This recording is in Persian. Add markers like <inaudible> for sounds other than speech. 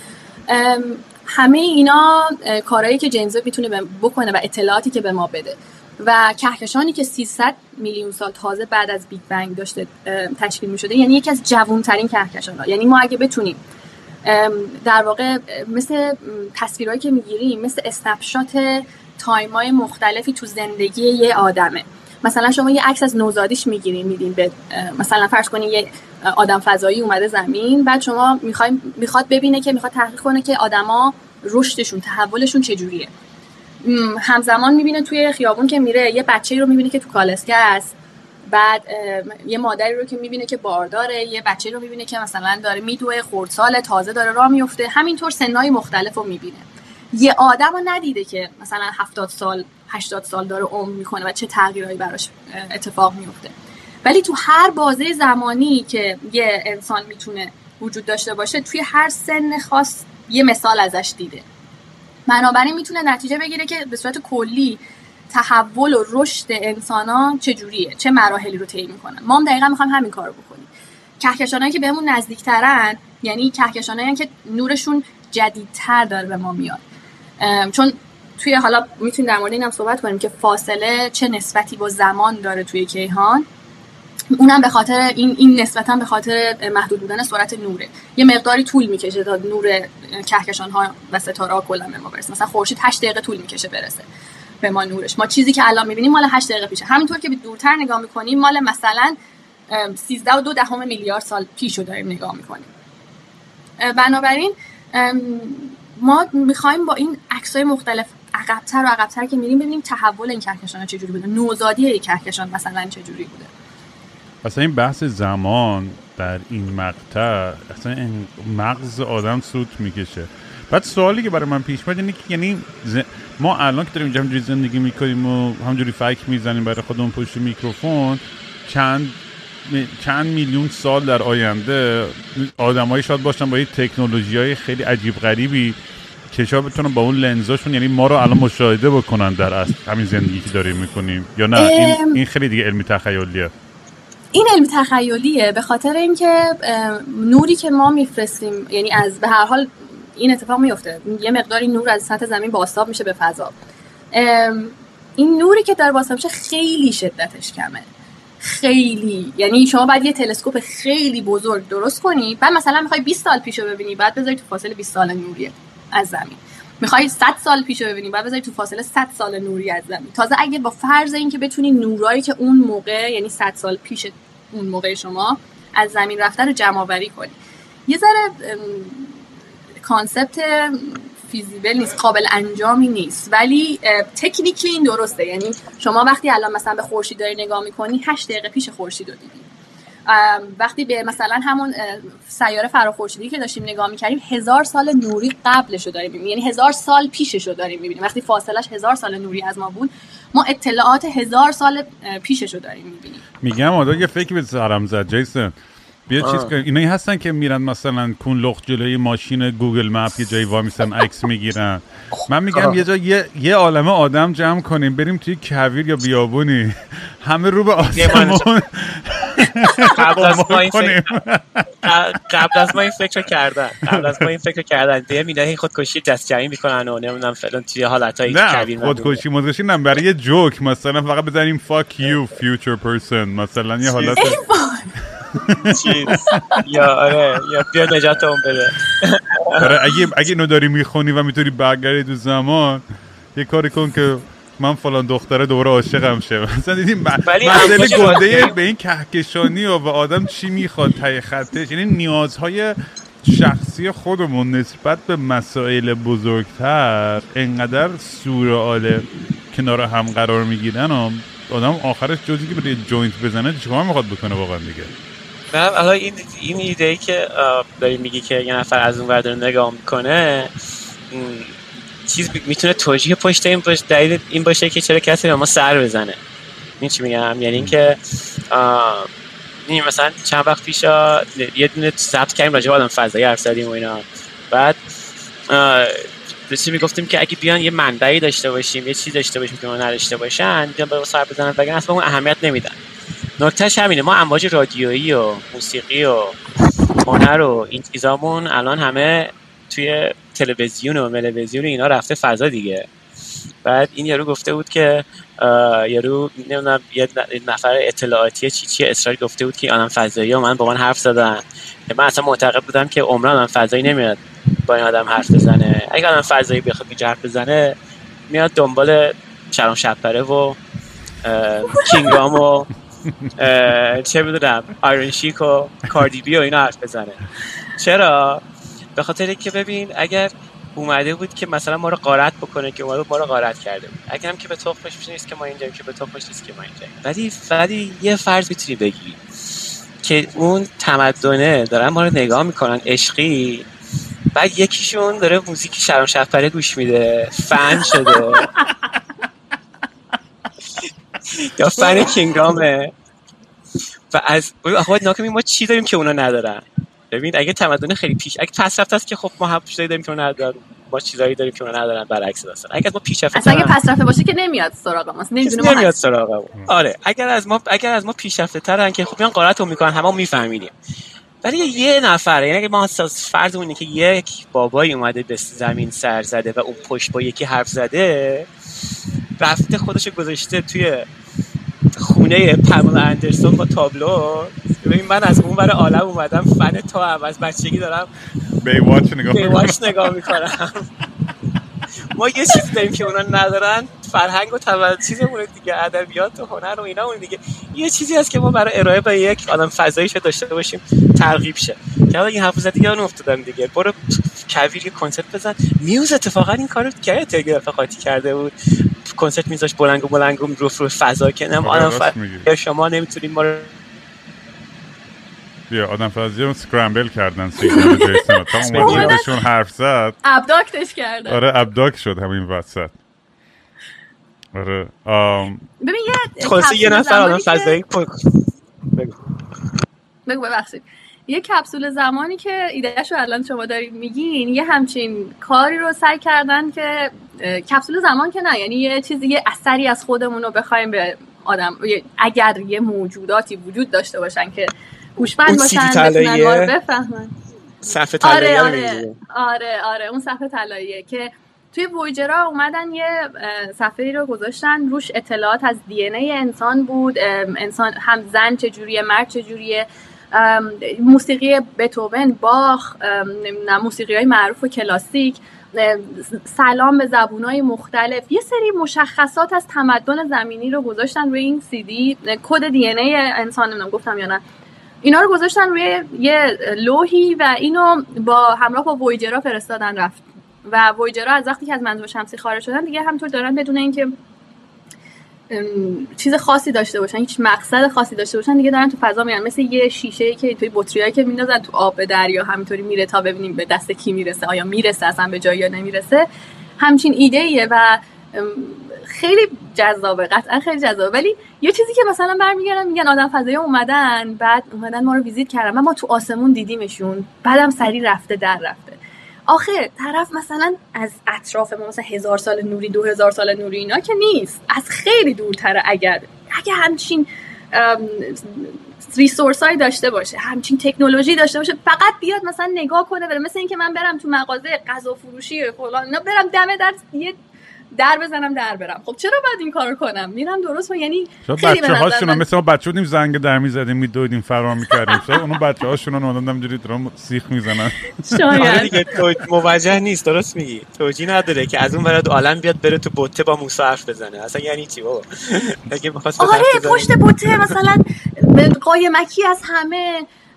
همه اینا کارهایی که جیمز می‌تونه بکنه و اطلاعاتی که به ما بده. و کهکشانی که 300 میلیون سال تازه بعد از بیگ بنگ داشته تشکیل می شده یعنی یکی از جوانترین کهکشان ها یعنی ما اگه بتونیم در واقع مثل تصویرهایی که می‌گیریم مثل اسنپشات تایمای مختلفی تو زندگی یه آدمه. مثلا شما یه عکس از نوزادیش می‌گیرین میدین به مثلا فرض کنین یه آدم فضایی اومده زمین بعد شما می‌خوایم می‌خواد ببینه که می‌خواد تحقیق کنه که آدما رشدشون تحولشون چجوریه. همزمان می‌بینه توی خیابون که میره یه بچه رو می‌بینه که تو کالسکه است. بعد یه مادری رو که می‌بینه که بارداره یه بچه رو می‌بینه که مثلا داره میدوه خردسال تازه داره راه میفته همینطور سنهای مختلف رو می‌بینه. یه آدم رو ندیده که مثلا 70 سال 80 سال داره عمر می‌کنه و چه تغییرهایی براش اتفاق میفته ولی تو هر بازه زمانی که یه انسان می‌تونه وجود داشته باشه توی هر سن خاص یه مثال ازش دیده. بنابراین می‌تونه نتیجه بگیره که به صورت کلی تحول و رشد انسان ها چجوریه چه مراحلی رو طی می‌کنن ما هم دقیقا می‌خوایم همین کار رو بکنیم. کهکشانهایی که بهمون نزدیکترن یعنی کهکشانایی که نورشون جدیدتر داره به ما میاد. چون توی حالا می‌تونیم در مورد اینم صحبت کنیم که فاصله چه نسبتی با زمان داره توی کیهان. اونم به خاطر این این نسبتا به خاطر محدود بودن سرعت نوره. یه مقداری طول می‌کشه تا نور کهکشان ها و ستاره ها کلا به ما برسه. مثلا خورشید 8 دقیقه طول می‌کشه برسه به ما نورش. ما چیزی که الان می‌بینیم مال 8 دقیقه پیشه. همینطور که دورتر نگاه می‌کنیم مال مثلا 13 و دو دهم میلیارد سال پیشو داریم نگاه می‌کنیم. بنابراین ما می‌خوایم با این عکسای مختلف عقبتر و عقبتر که میریم ببینیم تحول این کهکشان چجوری بوده. نوزادی این کهکشان مثلا چجوری بوده. اصلا این بحث زمان در این مقطع اصلا این مغز آدم سوت می‌کشه. بعد سوالی که برای من پیش میاد اینه که یعنی ما الان که داریم همجوری زندگی می‌کنیم و همجوری فک می‌زنیم برای خودمون پشت میکروفون چند چند میلیون سال در آینده آدمایی شاید باشن با این تکنولوژی های خیلی عجیب غریبی چشا بتونن با اون لنزاشون یعنی ما رو الان مشاهده بکنن در اصل. همین زندگی که داریم می‌کنیم. یا نه؟ این, این خیلی دیگه علمی تخیلیه. این علمی تخیلیه به خاطر اینکه نوری که ما میفرستیم یعنی از به هر حال این اتفاق میفته یه مقداری نور از سطح زمین باستاب میشه به فضا. این نوری که در باستاب میشه خیلی شدتش کمه. خیلی یعنی شما باید یه تلسکوپ خیلی بزرگ درست کنی. بعد مثلا می‌خوای 20 سال پیشو ببینی بعد بذاری تو فاصله 20 سال نوری از زمین. می‌خوای 100 سال پیشو ببینی بعد بذاری تو فاصله 100 سال نوری از زمین. تازه اگه با فرض اینکه بتونی نورایی که اون موقع یعنی 100 سال پیش اون موقع شما از زمین رفته رو جمع آوری کنی. یه ذره کانسپت فیزیبل نیست قابل انجامی نیست. ولی تکنیکلی این درسته. یعنی شما وقتی الان مثلا به خورشید داری نگاه می‌کنی 8 دقیقه پیش خورشید رو دیدی. وقتی به مثلا همون سیاره فراخورشیدی که داشتیم نگاه می‌کردیم هزار سال نوری قبلش رو داریم می‌بینیم. یعنی هزار سال پیشش رو داریم می‌بینیم. وقتی فاصلش هزار سال نوری از ما بود ما اطلاعات هزار سال پیشش رو داریم می‌بینیم. میگم آدم یه فکر به سرم زد جیسن بیا چیز کن اینایی هستن که میرن مثلا کون لخت جلوی ماشین گوگل مپ یه جایی وامیسن عکس می‌گیرن. من میگم یه جا یه, یه عالمه آدم جمع کنیم بریم توی کویر یا بیابونی. همه رو به آسمون <laughs> قبل از ما این فکر قبل از ما این فکر کردن. قبل از ما این فکر کردن. دیگه می‌دهی خودکشی دست جمعی می‌کنن و نمی‌دونم فلان توی حالتهای نه خودکشی مزشی نه برای یه جوک مثلا فقط بزنیم fuck you future person. مثلا یه حالت چیز. یا آره یا بیا نجات اون بده. آره اگه اگه اینو داری می‌خونی و می‌تونی برگردی تو زمان یه کاری کن که من فلان دختره دوباره عاشقم شه. مثلا دیدیم مسئله گنده به این کهکشانی و به آدم چی می‌خواد تای خطش؟ یعنی نیازهای شخصی خودمون نسبت به مسائل بزرگتر انقدر سورئال کنار هم قرار می‌گیرن و آدم آخرش جزی که به جوینت بزنه چیکار می‌خواد بکنه واقعا دیگه؟ حالا این این ایده ای که داری میگی که یه نفر از اون ور نگاه می‌کنه چیز می‌تونه توجیه پشت این باشه دلیل این باشه که چرا کسی به ما سر بزنه. این چی میگم؟ یعنی اینکه این مثلا چند وقت پیش یه دونه ثبت کردیم راجع به آدم فضایی حرف زدیم و اینا. بعد داشتیم می‌گفتیم که اگه بیان یه منبعی داشته باشیم یه چیز داشته باشیم که ما نداشته باشن بیان به سر بزنن وگرنه اصلا اون اهمیت نمیدن. نکتهش همینه. ما امواج رادیویی و موسیقی و هنر و این چیزامون الان همه توی تلویزیون و ملویزیون اینا رفته فضا دیگه. بعد این یارو گفته بود که یارو نمی‌دونم یه نفر اطلاعاتی چی چی اسرائیل گفته بود که آدم فضایی و من با من حرف زدن. من اصلا معتقد بودم که عمران آدم فضایی نمیاد با این آدم حرف بزنه. اگه آدم فضایی بخواد اینجا حرف بزنه میاد دنبال شرم شپره و کینگام و چه می‌دونم آیرون شیک و کاردیبی و اینا حرف بزنه. چرا؟ به خاطر که ببین اگر اومده بود که مثلا ما رو قارت بکنه که اومده ما رو قارت کرده بود. اگر هم که به تخمش نیست که ما اینجاییم که به تخمش نیست که ما اینجاییم. ولی ولی یه فرض می‌تونی بگی که اون تمدنه دارن ما رو نگاه می‌کنن عشقی بعد یکیشون داره موزیک شرم شفره گوش میده فن شده. <laughs> یا فن کینگامه. و از آقا ناکمی ما چی داریم که اونا ندارن؟ ببین اگه تمدن خیلی پیش اگه پس است که خب ما هم چیزایی داریم که اونا ندارن ما چیزایی داریم که اونا ندارن برعکس هستن اگه ما پیشرفته اصلا اگه پس رفته باشه که نمیاد سراغ ما نمی‌دونه نمیاد سراغ ما. آره اگر از ما اگر از ما پیشرفته ترن که خب میان قارتون می‌کنن همه میفهمیدیم. ولی یه نفر یعنی اگه ما فرض که یک بابایی اومده به زمین سر زده و اون پشت با یکی حرف زده رفته خودش گذاشته توی خونه پاملا اندرسون با تابلو. ببین من از اون برای عالم اومدم فن تو هم از بچگی دارم بیواچ نگاه بیواچ نگاه می‌کنم. <laughs> ما یه چیز داریم که اونا ندارن فرهنگ و تولد چیزمون دیگه ادبیات و هنر و اینا اون دیگه. یه چیزی هست که ما برای ارائه به یک آدم فضایی شده داشته باشیم ترغیب شه. که این حرف زدی یادم افتادم دیگه. برو کویر یه کنسرت بزن. میوز اتفاقا این کارو کرده تلگراف قاطی کرده بود. کنسرت میذاش بلنگ و بلنگ رو رو فضا که نم آدم شما نمی‌تونید ما رو بیا آدم فضایی رو سکرامبل کردن سیگنال جیسون. تا اومد حرف زد. ابداکتش کردن. آره ابداک شد همین وسط. آره ببین یه خلاصه یه نفر آدم فضایی بگو. بگو ببخشید. یه کپسول زمانی که ایدهش رو الان شما دارید میگین یه همچین کاری رو سعی کردن که کپسول زمان که نه یعنی یه چیزی یه اثری از خودمون رو بخوایم به آدم اگر یه موجوداتی وجود داشته باشن که هوشمند باشن بتونن بفهمن. صفحه آره آره. آره آره اون صفحه طلاییه که توی وویجرا اومدن یه صفحه رو گذاشتن. روش اطلاعات از دی ای انسان بود. انسان هم زن چجوریه مرد چجوریه. موسیقی بتوون باخ موسیقی های معروف و کلاسیک. سلام به زبون های مختلف. یه سری مشخصات از تمدن زمینی رو گذاشتن روی این سی دی. کد دی ای انسان نمی‌دونم گفتم یا نه. اینا رو گذاشتن روی یه لوحی و اینو با همراه با وویجرا فرستادن رفت. و وویجرها از وقتی که از منظور شمسی خارج شدن دیگه همطور دارن بدون اینکه چیز خاصی داشته باشن هیچ مقصد خاصی داشته باشن دیگه دارن تو فضا میرن مثل یه شیشه که توی بطریایی که میندازن تو آب دریا همینطوری میره تا ببینیم به دست کی می‌رسه آیا می‌رسه اصلا به جایی یا نمی‌رسه. همچین ایده ایه و خیلی جذابه قطعا خیلی جذابه. ولی یه چیزی که مثلا برمیگردن میگن آدم فضایی اومدن بعد اومدن ما رو ویزیت کردن ما تو آسمون دیدیمشون بعدم سری رفته در رفته. آخه طرف مثلا از اطراف ما مثلا هزار سال نوری دو هزار سال نوری اینا که نیست. از خیلی دورتره اگر اگر همچین ریسورس های داشته باشه همچین تکنولوژی داشته باشه فقط بیاد مثلا نگاه کنه بره مثل اینکه من برم تو مغازه غذا فروشی فلان برم دم در یه در بزنم در برم. خب چرا باید این کارو کنم؟ میرم درست و یعنی خیلی بچه هاشون من... مثل ما بچه بودیم زنگ در می‌زدیم میدویدیم فرار می‌کردیم. شاید اونو بچه هاشون رو نمی‌دونم درام سیخ می‌زنن. شاید. دیگه موجه نیست درست میگی. توجی نداره که از اون ورد عالم بیاد بره تو بوته با موسی حرف بزنه. اصلا یعنی چی بابا؟ <laughs> اگه آره پشت بوته مثلا قایمکی از همه